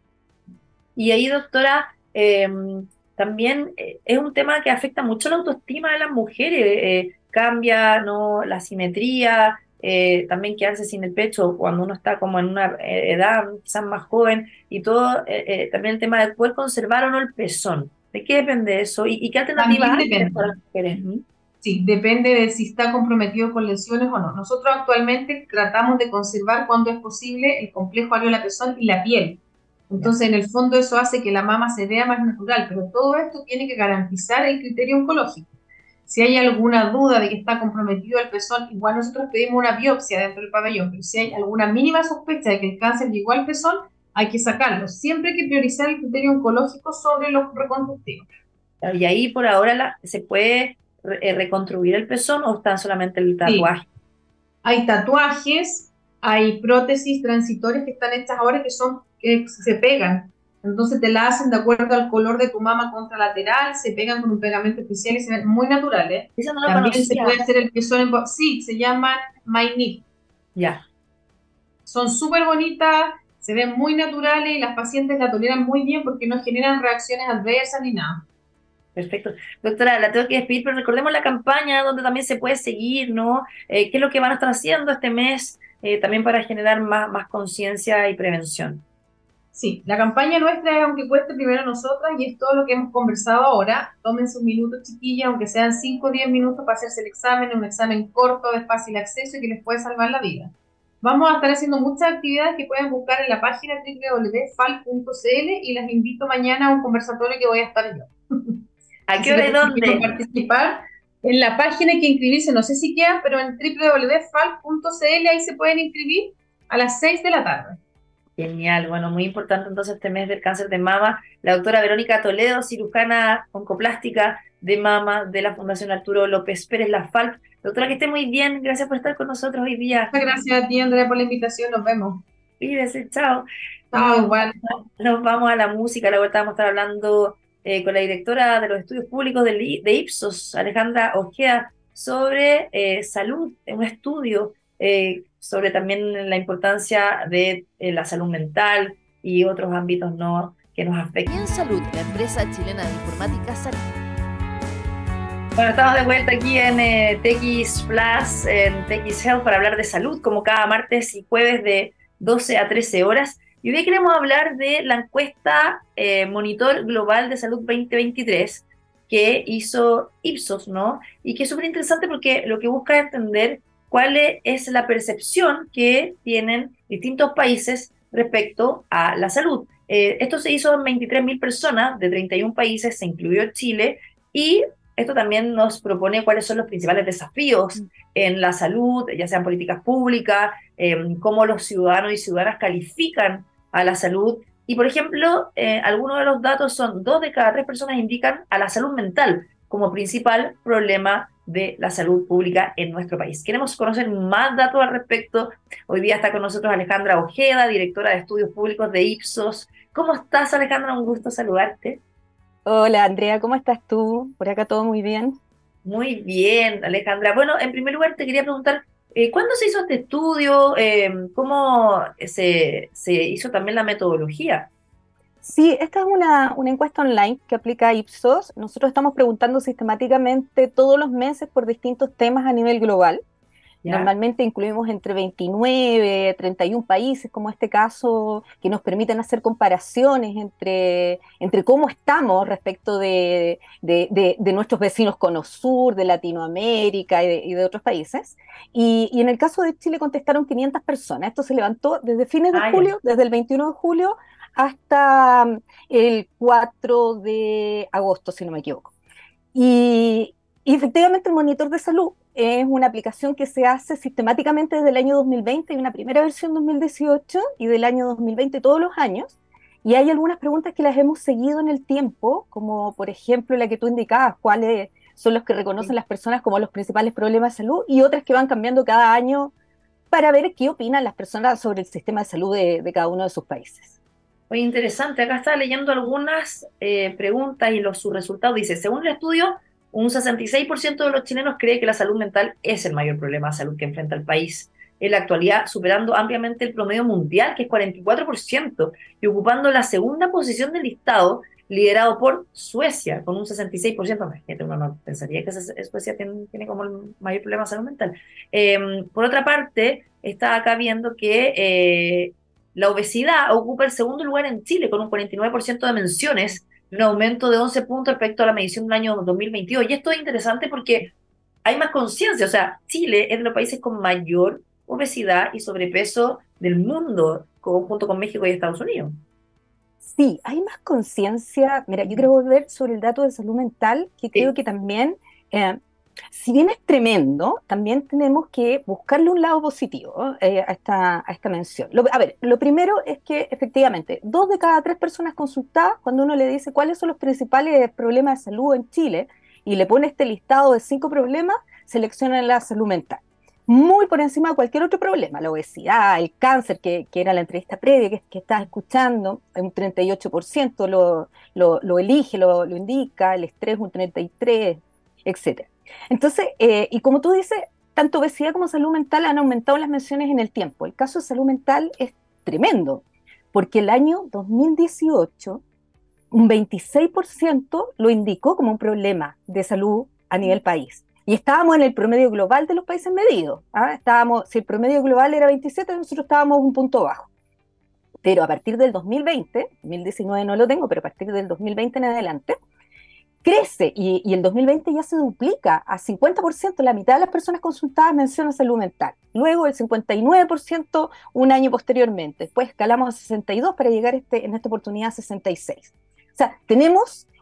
Y ahí, doctora, eh, también eh, es un tema que afecta mucho la autoestima de las mujeres, eh, cambia ¿no? la simetría, eh, también quedarse sin el pecho cuando uno está como en una edad quizás más joven y todo, también el tema de poder conservar o no el pezón. ¿De qué depende eso? ¿Y, qué alternativas hay para las mujeres? Sí, depende de si está comprometido con lesiones o no. Nosotros actualmente tratamos de conservar cuando es posible el complejo areola-pezón y la piel entonces, en el fondo eso hace que la mama se vea más natural, pero todo esto tiene que garantizar el criterio oncológico. Si hay alguna duda de que está comprometido el pezón, igual nosotros pedimos una biopsia dentro del pabellón, pero si hay alguna mínima sospecha de que el cáncer llegó al pezón, hay que sacarlo. Siempre hay que priorizar el criterio oncológico sobre los reconstructivos. Y ahí por ahora se puede eh, reconstruir el pezón o están solamente el tatuaje? Hay tatuajes, hay prótesis transitorias que están hechas ahora que son que se pegan. Entonces te la hacen de acuerdo al color de tu mama contralateral, se pegan con un pegamento especial y se ven muy naturales. También se puede hacer el pezón en... Sí, se llaman My Ya. Son súper bonitas, se ven muy naturales y las pacientes la toleran muy bien porque no generan reacciones adversas ni nada. Perfecto. Doctora, la tengo que despedir, pero recordemos la campaña donde también se puede seguir, ¿no? Eh, ¿Qué es lo que van a estar haciendo este mes eh, también para generar más, más conciencia y prevención? Sí, la campaña nuestra es aunque cueste primero a nosotras y es todo lo que hemos conversado ahora. Tómense un minuto, chiquilla, aunque sean 5 o 10 minutos para hacerse el examen, un examen corto, de fácil acceso y que les puede salvar la vida. Vamos a estar haciendo muchas actividades que pueden buscar en la página www.fal.cl y las invito mañana a un conversatorio que voy a estar yo. ¿A qué hora y dónde? participar en la página hay que inscribirse, no sé si quedan, pero en www.fal.cl ahí se pueden inscribir a las 6 de la tarde. Genial, bueno, muy importante entonces este mes del cáncer de mama. La doctora Verónica Toledo, cirujana oncoplástica de mama de la Fundación Arturo López Pérez, la FALP. Doctora, que esté muy bien, gracias por estar con nosotros hoy día. Muchas gracias a ti, Andrea, por la invitación, nos vemos. Cuídese, chao. Chao, igual. Nos vamos a la música, la vuelta vamos a estar hablando eh, con la directora de los estudios públicos de, Ipsos, Alejandra Ojeda, sobre eh, salud, un estudio eh, sobre también la importancia de la salud mental y otros ámbitos no que nos afectan. en Salud, la empresa chilena de informática Salud. Bueno, estamos de vuelta aquí en TX Plus, en TX Health, para hablar de salud, como cada martes y jueves de 12 a 13 horas. Y hoy queremos hablar de la encuesta eh, Monitor Global de Salud 2023 que hizo Ipsos, ¿no? Y que es súper interesante porque lo que busca es entender cuál es la percepción que tienen distintos países respecto a la salud. Eh, esto se hizo en 23.000 personas de 31 países, se incluyó Chile, y esto también nos propone cuáles son los principales desafíos mm. en la salud, ya sean políticas públicas, eh, cómo los ciudadanos y ciudadanas califican a la salud. Y, por ejemplo, eh, algunos de los datos son dos de cada tres personas indican a la salud mental como principal problema de la salud pública en nuestro país. Queremos conocer más datos al respecto. Hoy día está con nosotros Alejandra Ojeda, directora de estudios públicos de Ipsos. ¿Cómo estás, Alejandra? Un gusto saludarte. Hola, Andrea, ¿cómo estás tú? Por acá todo muy bien. Muy bien, Alejandra. Bueno, en primer lugar te quería preguntar, eh, ¿Cuándo se hizo este estudio? Em, ¿Cómo se, hizo también la metodología? Sí, esta es una, una, encuesta online que aplica Ipsos. Nosotros estamos preguntando sistemáticamente todos los meses por distintos temas a nivel global. Normalmente incluimos entre 29, 31 países, como este caso, que nos permiten hacer comparaciones entre, entre cómo estamos respecto de, de, nuestros vecinos cono sur, de Latinoamérica y de, otros países. Y, en el caso de Chile contestaron 500 personas. Esto se levantó desde fines de ah, julio, desde el 21 de julio hasta el 4 de agosto, si no me equivoco. Y, y efectivamente el monitor de salud es una aplicación que se hace sistemáticamente desde el año 2020, hay una primera versión 2018 y del año 2020 todos los años. Y hay algunas preguntas que las hemos seguido en el tiempo, como por ejemplo la que tú indicabas, cuáles son los que reconocen las personas como los principales problemas de salud, y otras que van cambiando cada año para ver qué opinan las personas sobre el sistema de salud de, cada uno de sus países. Muy interesante, acá está leyendo algunas eh, preguntas y los, sus resultados. Dice, según el estudio, un 66% de los chilenos cree que la salud mental es el mayor problema de salud que enfrenta el país en la actualidad, superando ampliamente el promedio mundial, que es 44%, y ocupando la segunda posición del listado, liderado por Suecia, con un 66%. Uno no pensaría que Suecia tiene, como el mayor problema de salud mental. Em, por otra parte, está acá viendo que eh, la obesidad ocupa el segundo lugar en Chile, con un 49% de menciones un aumento de 11 puntos respecto a la medición del año 2022. Y esto es interesante porque hay más conciencia, o sea, Chile es de los países con mayor obesidad y sobrepeso del mundo, junto con México y Estados Unidos. Sí, hay más conciencia. Mira, yo quiero volver sobre el dato de salud mental, que creo que también eh, si bien es tremendo, también tenemos que buscarle un lado positivo eh, a, esta, a esta mención. a ver, lo primero es que efectivamente, dos de cada tres personas consultadas, cuando uno le dice cuáles son los principales problemas de salud en Chile, y le pone este listado de cinco problemas, selecciona la salud mental. Muy por encima de cualquier otro problema, la obesidad, el cáncer, que, era la entrevista previa que, que estás escuchando, un 38% lo, lo, lo elige, lo, lo, indica, el estrés un 33%, etc. Entonces, eh, y como tú dices, tanto obesidad como salud mental han aumentado las menciones en el tiempo. El caso de salud mental es tremendo, porque el año 2018 un 26% lo indicó como un problema de salud a nivel país. Y estábamos en el promedio global de los países medidos. ¿ah? Estábamos, si el promedio global era 27, nosotros estábamos un punto bajo. Pero a partir del 2020, 2019 no lo tengo, pero a partir del 2020 en adelante, crece y, y el 2020 ya se duplica a 50%, la mitad de las personas consultadas mencionan salud mental. Luego el 59% un año posteriormente. Después escalamos a 62 para llegar este, en esta oportunidad a 66. O sea, tenemos